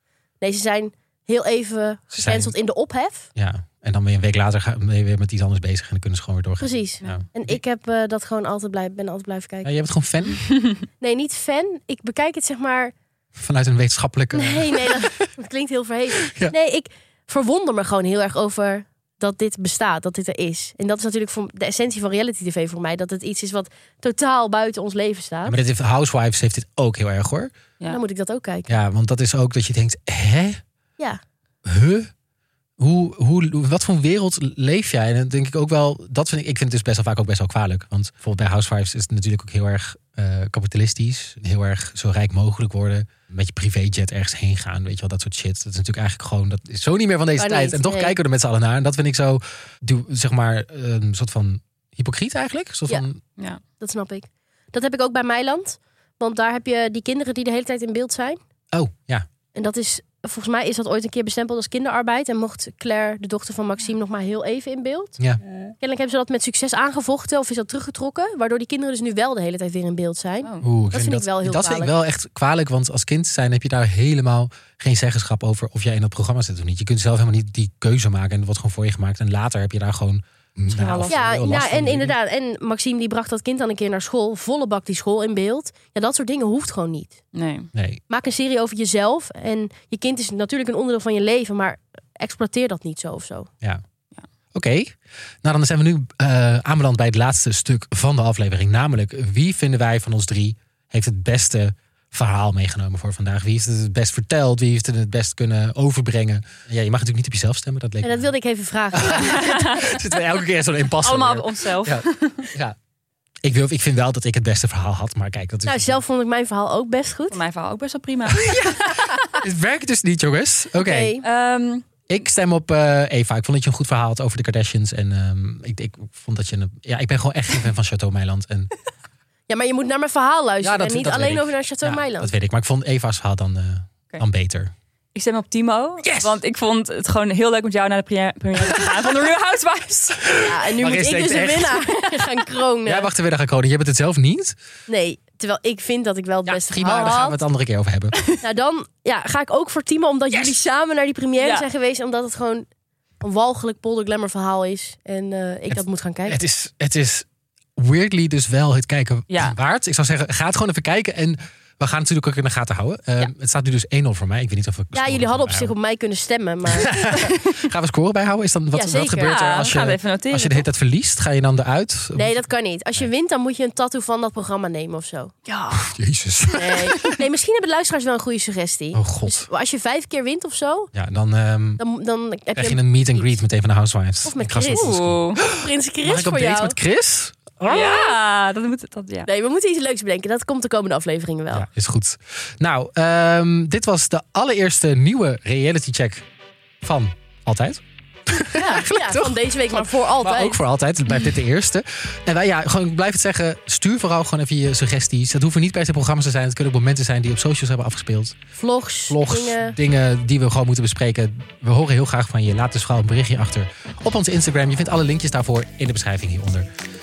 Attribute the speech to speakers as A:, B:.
A: Nee, ze zijn heel even
B: Ze zijn-
A: gecanceld in de ophef.
B: Ja. En dan ben je een week later ga, ben je weer met iets anders bezig en dan kunnen ze gewoon weer doorgaan.
A: Precies.
B: Ja.
A: En ik heb eh, dat gewoon altijd blijven, ben altijd blijven
B: Ja,
A: kijken.
B: jij bent gewoon fan
A: Nee, niet fan. Ik bekijk het zeg maar
B: vanuit een wetenschappelijke...
A: Nee, nee, dat, dat klinkt heel verheven.
B: Ja.
A: Nee, ik verwonder me gewoon heel erg over dat dit bestaat, dat dit er is. En dat is natuurlijk voor de essentie van reality tv voor mij. Dat het iets is wat totaal buiten ons leven
B: Ja,
A: staat.
B: maar dit heeft, Housewives heeft dit ook heel erg hoor.
C: Ja.
A: Dan moet ik dat ook kijken.
B: Ja, want dat is ook dat je denkt, hè?
A: Ja.
B: Huh? Hoe, hoe, wat voor een wereld leef jij? En dan denk ik ook wel, dat vind ik, ik vind het dus best wel vaak ook best wel kwalijk. Want bijvoorbeeld bij Housewives is het natuurlijk ook heel erg eh, kapitalistisch. Heel erg zo rijk mogelijk worden. Met je privéjet ergens heen gaan, weet je wel, dat soort shit. Dat is natuurlijk eigenlijk gewoon, dat is zo niet meer van deze
A: Kan
B: tijd.
A: niet,
B: en toch
A: nee.
B: kijken we er met z'n allen naar. En dat vind ik zo, doe- zeg maar, een soort van hypocriet eigenlijk. Een soort
A: Ja.
B: van,
C: Ja.
A: Dat snap ik. Dat heb ik ook bij Meiland. Want daar heb je die kinderen die de hele tijd in beeld zijn.
B: oh, ja.
A: En dat is, volgens mij is dat ooit een keer bestempeld als kinderarbeid. En mocht Claire, de dochter van Maxime, nog maar heel even in beeld.
B: Ja.
A: Kennelijk hebben ze dat met succes aangevochten of is dat teruggetrokken. Waardoor die kinderen dus nu wel de hele tijd weer in beeld zijn.
C: Oh.
B: Oeh, ik
A: vind ik wel heel
B: Dat vind ik wel echt kwalijk, want als kind zijn heb je daar helemaal geen zeggenschap over of jij in dat programma zit of niet. Je kunt zelf helemaal niet die keuze maken en dat wordt gewoon voor je gemaakt. En later heb je daar gewoon. nou,
C: wel
B: of
C: last.
A: Mm. Ja,
B: heel last
A: nou,
B: van.
A: en inderdaad. En Maxime die bracht dat kind dan een keer naar school. Volle bak die school in beeld. Ja, dat soort dingen hoeft gewoon niet.
C: Nee.
B: Nee,
A: Maak een serie over jezelf. En je kind is natuurlijk een onderdeel van je leven. Maar exploiteer dat niet zo of zo.
B: ja. Oké, nou dan zijn we nu eh aanbeland bij het laatste stuk van de aflevering. Namelijk, wie vinden wij van ons drie heeft het beste verhaal meegenomen voor vandaag? Wie heeft het het best verteld? Wie heeft het het best kunnen overbrengen? Ja, je mag natuurlijk niet op jezelf stemmen, dat leek
A: En
B: me-
A: dat wilde ik even vragen.
B: Zitten we elke keer zo'n impasse.
C: Allemaal
B: weer.
C: op onszelf.
B: Ja. ja. Ik, wil, ik vind wel dat ik het beste verhaal had, maar kijk, dat is,
A: nou, zelf vond ik mijn verhaal ook best goed.
C: Voor mijn verhaal ook best wel prima.
B: het werkt dus niet, jongens. Oké,
A: Oké.
C: Ehm,
B: ik stem op eh, Eva. Ik vond dat je een goed verhaal had over de Kardashians. En ehm, ik, ik vond dat je een. Ja, ik ben gewoon echt een fan van Chateau Meiland. En,
A: Ja, maar je moet naar mijn verhaal luisteren.
B: Ja, dat-
A: en niet
B: dat weet
A: alleen
B: ik.
A: over naar Chateau
B: ja,
A: Meiland.
B: Dat weet ik, maar ik vond Eva's verhaal dan, eh, dan beter.
C: ik stem op Timo. Want ik vond het gewoon heel leuk met jou naar de première première te gaan van The Real Housewives.
A: Ja, en nu
B: Maar
A: moet
B: is
A: ik
B: dit
A: dus een
B: echt?
A: winnaar gaan kronen.
B: Jij wacht er weer aan Cody. Je hebt het zelf niet.
A: Nee, terwijl ik vind dat ik wel het
B: Ja,
A: beste
B: prima.
A: verhaal
B: Daar gaan we
A: had.
B: het andere keer over hebben.
A: Nou, dan ja, ga ik ook voor Timo, omdat jullie samen naar die première
C: Ja.
A: zijn geweest. Omdat het gewoon een walgelijk polder glamour verhaal is. En eh, ik
B: Het-
A: dat moet gaan kijken.
B: Het is, het is weirdly dus wel het kijken
C: Ja.
B: waard. Ik zou zeggen, ga het gewoon even kijken. En we gaan natuurlijk ook in de gaten houden. Ehm,
C: Ja.
B: Het staat nu dus 1-0 voor mij. Ik weet niet of we
A: ja,
B: scoren
A: jullie hadden op
B: bijhouden.
A: zich op mij kunnen stemmen. Maar
B: Gaan we scoren bijhouden? Is dan, wat,
A: Ja,
B: wat
A: zeker.
B: gebeurt er
C: Ja,
B: als
C: we gaan het
B: je,
C: even noteren.
B: als je de hele tijd verliest? Ga je dan eruit?
A: nee, dat kan niet. Als je wint, dan moet je een tattoo van dat programma nemen of zo.
C: Ja.
B: Jezus.
A: Nee, nee misschien hebben de luisteraars wel een goede suggestie.
B: Oh god.
A: Dus als je vijf keer wint of zo,
B: Ja, dan ehm,
A: dan, dan heb
B: krijg
A: je
B: je een meet and
A: iets.
B: greet met een van de housewives.
A: Of met
B: Ik ga zo-
A: Chris.
C: Oeh.
A: Prins
B: Mag
A: Chris
B: ik op
A: voor
B: date
A: jou.
B: met Chris?
C: Ja, dat moet dat ja.
A: Nee, we moeten iets leuks bedenken. Dat komt de komende afleveringen wel.
B: Ja, is goed. Nou, ehm, dit was de allereerste nieuwe reality check van altijd.
A: Ja, ja,
B: toch?
A: van deze week, maar voor altijd.
B: Maar ook voor altijd. Het blijft dit de eerste. En wij, ja, gewoon, ik blijf het zeggen. Stuur vooral gewoon even je suggesties. Dat hoeven niet per se programma's te zijn. Het kunnen ook momenten zijn die op socials hebben afgespeeld.
A: Vlogs,
B: vlogs, dingen.
A: dingen.
B: die we gewoon moeten bespreken. We horen heel graag van je. Laat dus vooral een berichtje achter op onze Instagram. Je vindt alle linkjes daarvoor in de beschrijving hieronder.